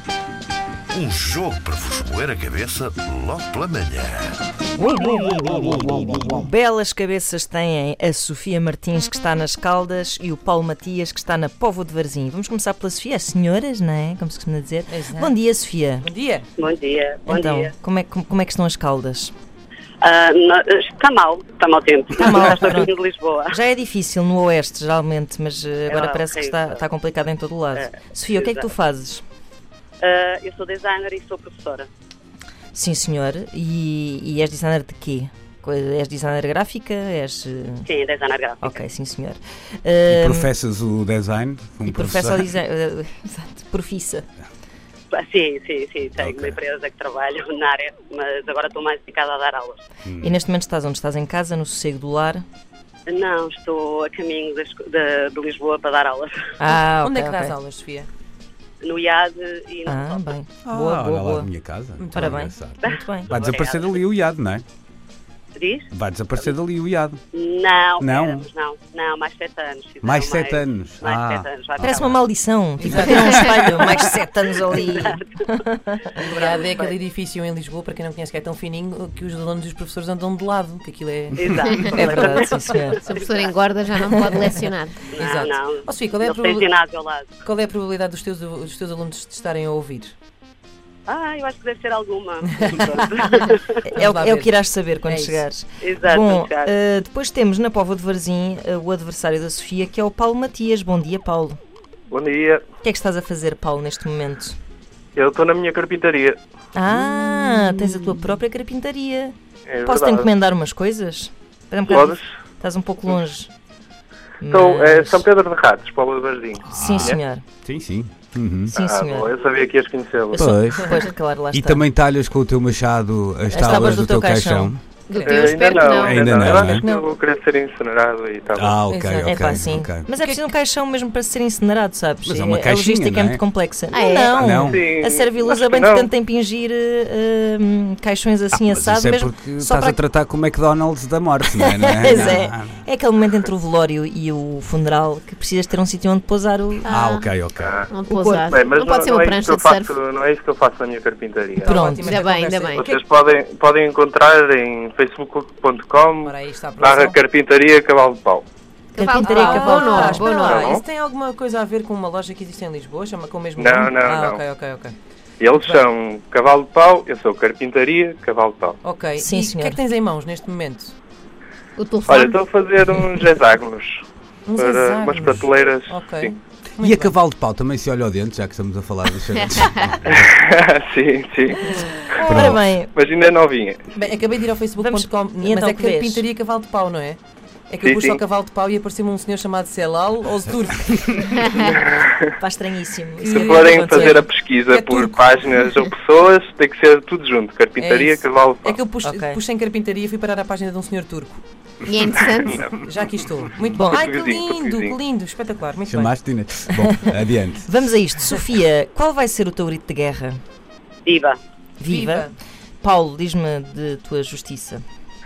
Um jogo para vos moer a cabeça logo pela manhã. Belas cabeças têm a Sofia Martins, que está nas Caldas, e o Paulo Matias, que está na Povo de Varzim. Vamos começar pela Sofia, as senhoras, não é? Como se costuma dizer. Exato. Bom dia, Sofia. Bom dia. Bom dia, bom então, dia. Como, é, como, como é que estão as Caldas? Ah, no- está mal, está mau tempo. Está mal, Estou pronto. vindo de Lisboa. Já é difícil no Oeste, geralmente, mas eh, agora lá, parece que horrível. está, está complicado em todo o lado. Ah, É, Sofia, o que é que tu exato. fazes? Ah, eu sou designer e sou professora. Sim, senhor. E, e és designer de quê? Co- És designer gráfica? És. eh, Sim, designer gráfico. Ok, sim, senhor. Eh, E professas o design? como e professor professor? design. eh, Exato, profissa. Ah, Sim, sim, sim. Tenho Ok. uma empresa que trabalho na área, mas agora estou mais dedicada a dar aulas. E neste momento estás onde? Estás em casa, no sossego do lar? Não, estou a caminho das- de, de Lisboa para dar aulas. Ah, Onde é ok, que dás ok. aulas, Sofia? No IAD e no Ah, Sol. bem. Ah, boa, boa, olha lá boa. da minha casa. Muito Parabéns. engraçado. Muito bem. Vai desaparecer dali o IAD, não é? Diz? Vai desaparecer dali o IAD. Não, Não? éramos, não. Não, mais sete anos. Fizeram Mais sete anos. Mais Ah. sete anos. vai Parece ficar. uma maldição. Tipo, ter um espelho mais sete anos ali. O IAD é aquele edifício em Lisboa, para quem não conhece, que é tão fininho que os alunos e os professores andam de lado, que aquilo é. Exato. É verdade, sim, senhor. Se o professor engorda, já não pode lecionar. Exato. não. Ó, Sofia, qual é, a Não tem proba- ginásio ao lado. qual é a probabilidade dos teus, dos teus alunos te estarem a ouvir? Ah, eu acho que deve ser alguma. Pronto. É o, lá é o ver. que irás saber quando É isso. chegares. Exato, Bom, Santiago. eh, depois temos na Póvoa de Varzim eh, o adversário da Sofia, que é o Paulo Matias. Bom dia, Paulo. Bom dia, O que é que estás a fazer, Paulo, neste momento? eu estou na minha carpintaria. Ah, Hum. tens a tua própria carpintaria. Posso É um te verdade. encomendar umas coisas? Espera um bocado, Podes? Estás um pouco longe. Então, é Mas- São Pedro de Ratos, Paulo de Barzinho. Ah, Sim, senhor. Sim, sim. Uhum. Sim, Ah, bom, senhor. eu sabia que ias conhecê-lo. Pois. Pois, claro, lá E está. também talhas com o teu machado as tábuas tábuas do do, teu teu caixão. caixão. Do teu, Eh, ainda espero que não, não. Ainda não, Eu acho né? que eu vou querer ser incinerado e tal. Ah, ok, Exato. ok. é pá, sim. ok. Mas é preciso um caixão mesmo para ser incinerado, sabes? Mas é uma a caixinha, logística não é é? muito complexa. Ah, é? Não, Não. Sim, A Servila acho que bem não. tanto tempo ingir eh, eh, caixões assim Mas assados, isso é mesmo porque só estás para a tratar com o McDonald's da morte, não é? Não Pois é. Não. É aquele momento entre o velório e o funeral que precisas ter um sítio onde pousar o. Ah, ok, ok. Não pousado. Bem, mas não pode ser não uma é prancha isso que eu de surf. faço- Não é isso que eu faço na minha carpintaria. Pronto. Ótima Ainda esta bem, ainda conversa. bem. Vocês podem, podem encontrar em facebook.com Ora, aí está a barra produção. carpintaria cavalo de pau. Cavalo de Carpintaria pau, Cavalo bom de Ah, nome, espera bom lá, nome. Tá bom. Isso tem alguma coisa a ver com uma loja que existe em Lisboa? Chama com o mesmo Não, nome? não, ah, não. ok, ok, ok. E eles são cavalo de pau, eu sou carpintaria, cavalo de pau. Ok. Sim, e o senhor. que é que tens em mãos neste momento? O Olha, telefone. estou a fazer uns hexágonos Uns para umas hexágonos. prateleiras. Ok. Sim. E a cavalo de pau também se olha ao dente, já que estamos a falar dos cheiros. sim, sim. Ora bem, Mas ainda é novinha. Bem, acabei de ir ao facebook.com, Vamos- mas e então é que vês? carpintaria cavalo de pau, não é? É que eu Sim, pus ao sim. cavalo de pau e apareceu-me um senhor chamado Celal Osdur. pá, estranhíssimo. Isso Se devia forem acontecer. fazer a pesquisa É por turco. páginas ou pessoas, tem que ser tudo junto. Carpintaria, É isso. cavalo de pau. É que eu pus, Ok. puxei em carpintaria e fui parar à página de um senhor turco. E é interessante. Já aqui estou. Muito bom. Ai, que Portuguesinho, lindo, que portuguesinho. lindo. Espetacular. Muito bem. Chamaste-te, né? Bom, adiante. Vamos a isto. Sofia, qual vai ser o teu grito de guerra? Diva. Viva. Paulo, diz-me de tua justiça.